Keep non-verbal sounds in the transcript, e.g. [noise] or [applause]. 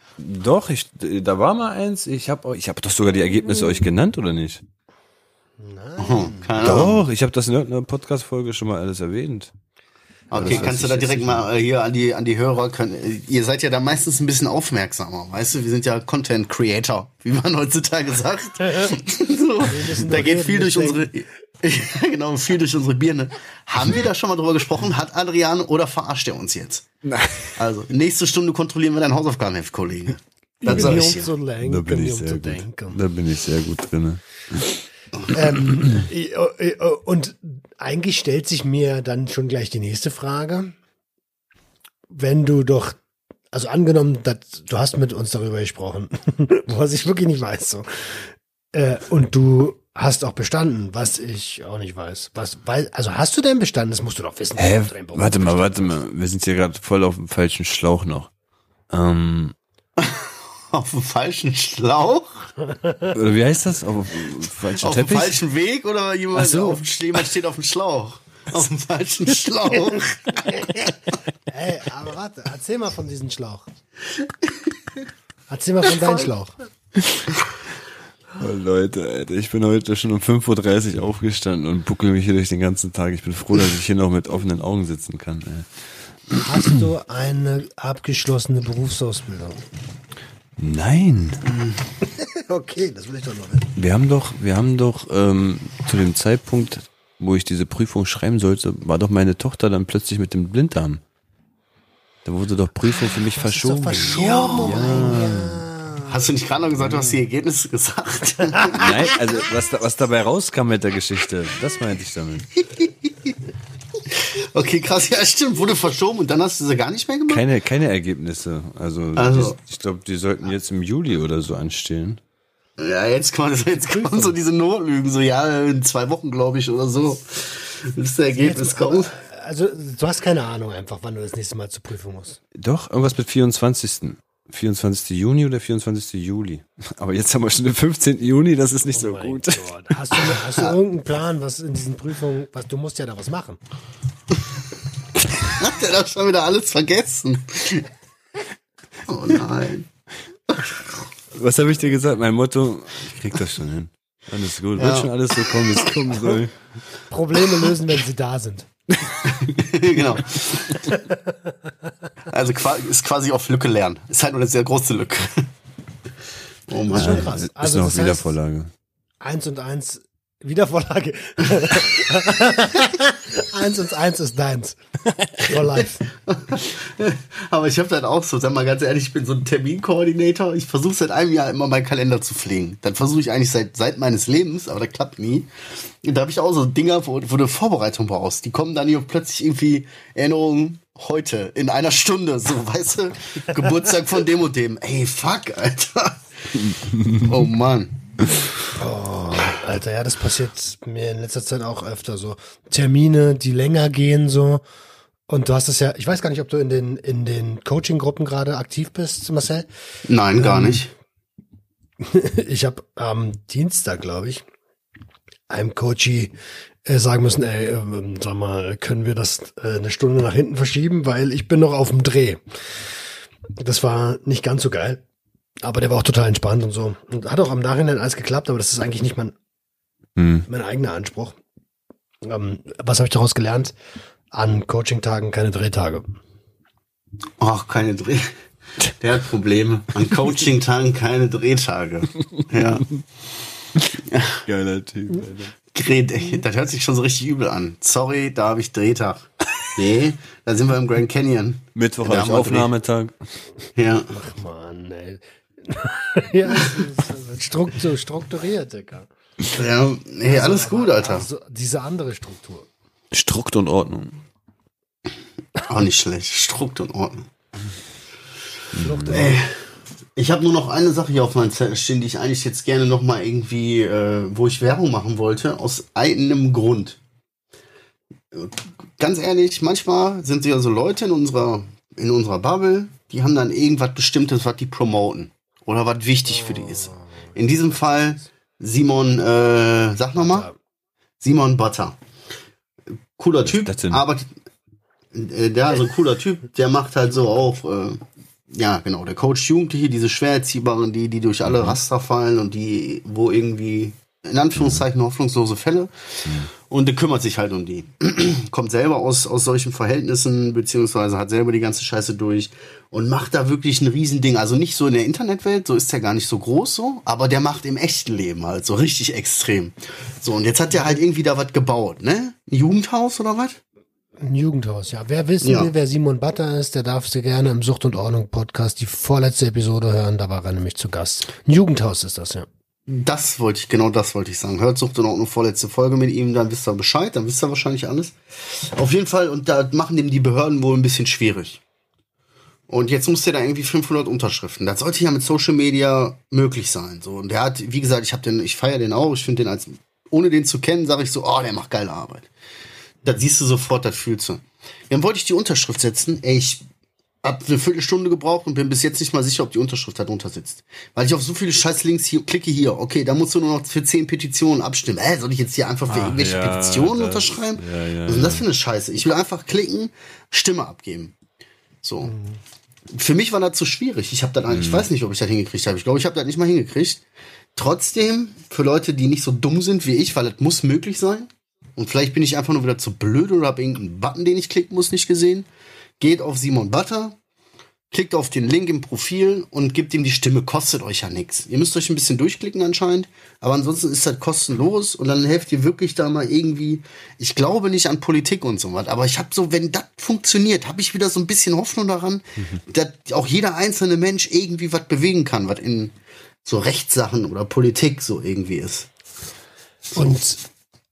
Doch, ich, da war mal eins. Ich habe, ich habe doch sogar die Ergebnisse euch genannt, oder nicht? Hm, keine Ahnung. Doch, ich habe das in irgendeiner Podcast-Folge schon mal alles erwähnt. Okay, kannst du da direkt mal äh, hier an die, an die Hörer, können, äh, ihr seid ja da meistens ein bisschen aufmerksamer, weißt du, wir sind ja Content Creator, wie man heutzutage sagt. [laughs] so, da geht viel durch unsere, ja, [laughs] genau, viel durch unsere Birne. Haben wir da schon mal drüber gesprochen? Hat Adrian oder verarscht er uns jetzt? Nein. Also, nächste Stunde kontrollieren wir dein Hausaufgabenheft, Kollege. Das bin ich um zu lenken, Da bin ich um sehr zu gut. denken. Da bin ich sehr gut drinne. Ähm, äh, äh, und eigentlich stellt sich mir dann schon gleich die nächste Frage. Wenn du doch, also angenommen, dass, du hast mit uns darüber gesprochen, [laughs] was ich wirklich nicht weiß, so. Äh, und du hast auch bestanden, was ich auch nicht weiß. Was, weil, also hast du denn bestanden? Das musst du doch wissen. Hä? Beruf Warte mal, warte mal. Wir sind hier gerade voll auf dem falschen Schlauch noch. Ähm, Auf dem falschen Schlauch? oder wie heißt das? Auf dem falschen Auf dem falschen Weg oder jemand, so. auf, dem- jemand steht auf dem Schlauch? Auf dem falschen Schlauch. [laughs] Ey, aber warte, erzähl mal von diesem Schlauch. Erzähl mal von deinem Schlauch. Oh, Leute, Alter, ich bin heute schon um 5.30 Uhr aufgestanden und buckel mich hier durch den ganzen Tag. Ich bin froh, dass ich hier noch mit offenen Augen sitzen kann. Ey. Hast du eine abgeschlossene Berufsausbildung? Nein. [laughs] Okay, das will ich doch noch wissen. Wir haben doch, wir haben doch ähm, zu dem Zeitpunkt, wo ich diese Prüfung schreiben sollte, war doch meine Tochter dann plötzlich mit dem Blinddarm. Da wurde doch Prüfung für mich verschoben. Verschoben um ein Jahr. Hast du nicht gerade noch gesagt, du hast die Ergebnisse gesagt? [laughs] Nein, also was, da, was dabei rauskam mit der Geschichte, das meinte ich damit. [laughs] Okay, krass, ja stimmt, wurde verschoben und dann hast du sie gar nicht mehr gemacht? Keine, keine Ergebnisse. Also, Also- die, ich glaube, die sollten jetzt im Juli oder so anstehen. Ja, jetzt kommen, jetzt kommen so diese Notlügen, so ja, in zwei Wochen, glaube ich, oder so. Bis das Ergebnis kommt. Also, du hast keine Ahnung einfach, wann du das nächste Mal zur Prüfung musst. Doch, irgendwas mit 24. 24. Juni oder 24. Juli. [laughs] Aber jetzt haben wir schon den 15. Juni, das ist nicht so Oh mein gut. Gott. Hast du, hast du [laughs] irgendeinen Plan, was in diesen Prüfungen, was du musst ja da was machen? Hat der doch schon wieder alles vergessen? Oh nein. Was habe ich dir gesagt? Mein Motto, ich krieg das schon hin. Alles gut. Ja. Wird schon alles so kommen, wie es kommen soll. Probleme lösen, wenn sie da sind. [laughs] genau. Also ist quasi auf Lücke lernen. Ist halt nur eine sehr große Lücke. Oh Das ist schon Mann. krass. Ist Also, noch das wieder heißt, Vorlage. Eins und eins, Wiedervorlage. [laughs] eins und eins ist deins. For life. [laughs] Aber ich habe dann auch so, sag mal ganz ehrlich, ich bin so ein Terminkoordinator. Ich versuche seit einem Jahr immer meinen Kalender zu pflegen. Dann versuche ich eigentlich seit, seit meines Lebens, aber das klappt nie. Und da habe ich auch so Dinger, wo, wo du Vorbereitung brauchst. Die kommen dann hier plötzlich irgendwie Erinnerungen heute, in einer Stunde, so, [laughs] weißt du? Geburtstag von dem und dem. Ey, fuck, Alter. Oh Mann. Alter, ja, das passiert mir in letzter Zeit auch öfter so. Termine, die länger gehen so. Und du hast es ja, ich weiß gar nicht, ob du in den, in den Coaching-Gruppen gerade aktiv bist, Marcel. Nein, gar nicht. [laughs] Ich habe am Dienstag, glaube ich, einem Coachy äh, sagen müssen, ey, ähm, sag mal, können wir das äh, eine Stunde nach hinten verschieben, weil ich bin noch auf dem Dreh. Das war nicht ganz so geil. Aber der war auch total entspannt und so. Und hat auch am Nachhinein alles geklappt, aber das ist eigentlich nicht mein, Hm. mein eigener Anspruch. Ähm, was habe ich daraus gelernt? An Coaching-Tagen keine Drehtage. Ach, keine Dreh. Der hat Probleme. An Coaching-Tagen keine Drehtage. Ja. Geiler Typ, Alter. Das hört sich schon so richtig übel an. Sorry, da habe ich Drehtag. Nee, da sind wir im Grand Canyon. Mittwoch habe ich Aufnahmetag. Ja. Ach man, ey. [laughs] ja, das ist struktur, strukturiert, Digga. Ja, hey, alles gut, Alter. Also, diese andere Struktur. Strukt und Ordnung. Auch nicht schlecht. Strukt und Ordnung. Flucht Ey, ich habe nur noch eine Sache hier auf meinem Zettel stehen, die ich eigentlich jetzt gerne noch mal irgendwie, äh, wo ich Werbung machen wollte, aus einem Grund. Ganz ehrlich, manchmal sind ja so Leute in unserer, in unserer Bubble, die haben dann irgendwas Bestimmtes, was die promoten. Oder was wichtig für die ist. In diesem Fall Simon, äh, sag noch mal. Simon Butter. Cooler Typ, arbeitet, äh, der also cooler Typ, der macht halt so auch, äh, ja genau, der Coach Jugendliche, diese schwer erziehbaren, die, die durch alle Raster fallen und die, wo irgendwie, in Anführungszeichen, hoffnungslose Fälle. Und der kümmert sich halt um die. [clears throat] Kommt selber aus, aus solchen Verhältnissen, beziehungsweise hat selber die ganze Scheiße durch und macht da wirklich ein Riesending. Also nicht so in der Internetwelt, so ist der gar nicht so groß so, aber der macht im echten Leben halt so richtig extrem. So, und jetzt hat der halt irgendwie da was gebaut, ne? Ein Jugendhaus oder was? Ein Jugendhaus, ja. Wer wissen Ja. will, wer Simon Butter ist, der darf sehr gerne im Sucht und Ordnung Podcast die vorletzte Episode hören. Da war er nämlich zu Gast. Ein Jugendhaus ist das, ja. Das wollte ich, genau das wollte ich sagen. Hört Sucht und Ordnung vorletzte Folge mit ihm, dann wisst ihr Bescheid, dann wisst ihr wahrscheinlich alles. Auf jeden Fall, und da machen dem die Behörden wohl ein bisschen schwierig. Und jetzt muss der da irgendwie 500 Unterschriften. Das sollte ja mit Social Media möglich sein. So, und der hat, wie gesagt, ich habe den, ich feiere den auch. Ich finde den als, ohne den zu kennen, sage ich so, oh, der macht geile Arbeit. Das siehst du sofort, das fühlst du. Dann wollte ich die Unterschrift setzen. Ey, ich hab eine Viertelstunde gebraucht und bin bis jetzt nicht mal sicher, ob die Unterschrift da drunter sitzt. Weil ich auf so viele scheiß Links hier klicke hier. Okay, da musst du nur noch für zehn Petitionen abstimmen. Äh, soll ich jetzt hier einfach für Ach, irgendwelche ja, Petitionen das- unterschreiben? ja, ja, Was ist denn das für eine Scheiße? Ich will einfach klicken, Stimme abgeben. So. Für mich war das zu schwierig. Ich habe dann, Mhm. ich weiß nicht, ob ich das hingekriegt habe. Ich glaube, ich habe das nicht mal hingekriegt. Trotzdem, für Leute, die nicht so dumm sind wie ich, weil das muss möglich sein. Und vielleicht bin ich einfach nur wieder zu blöd oder habe irgendeinen Button, den ich klicken muss, nicht gesehen. Geht auf Simon Butter, klickt auf den Link im Profil und gebt ihm die Stimme. Kostet euch ja nichts. Ihr müsst euch ein bisschen durchklicken anscheinend, aber ansonsten ist das kostenlos und dann helft ihr wirklich da mal irgendwie. Ich glaube nicht an Politik und so was, aber ich habe so, wenn das funktioniert, habe ich wieder so ein bisschen Hoffnung daran, dass auch jeder einzelne Mensch irgendwie was bewegen kann, was in so Rechtssachen oder Politik so irgendwie ist. Und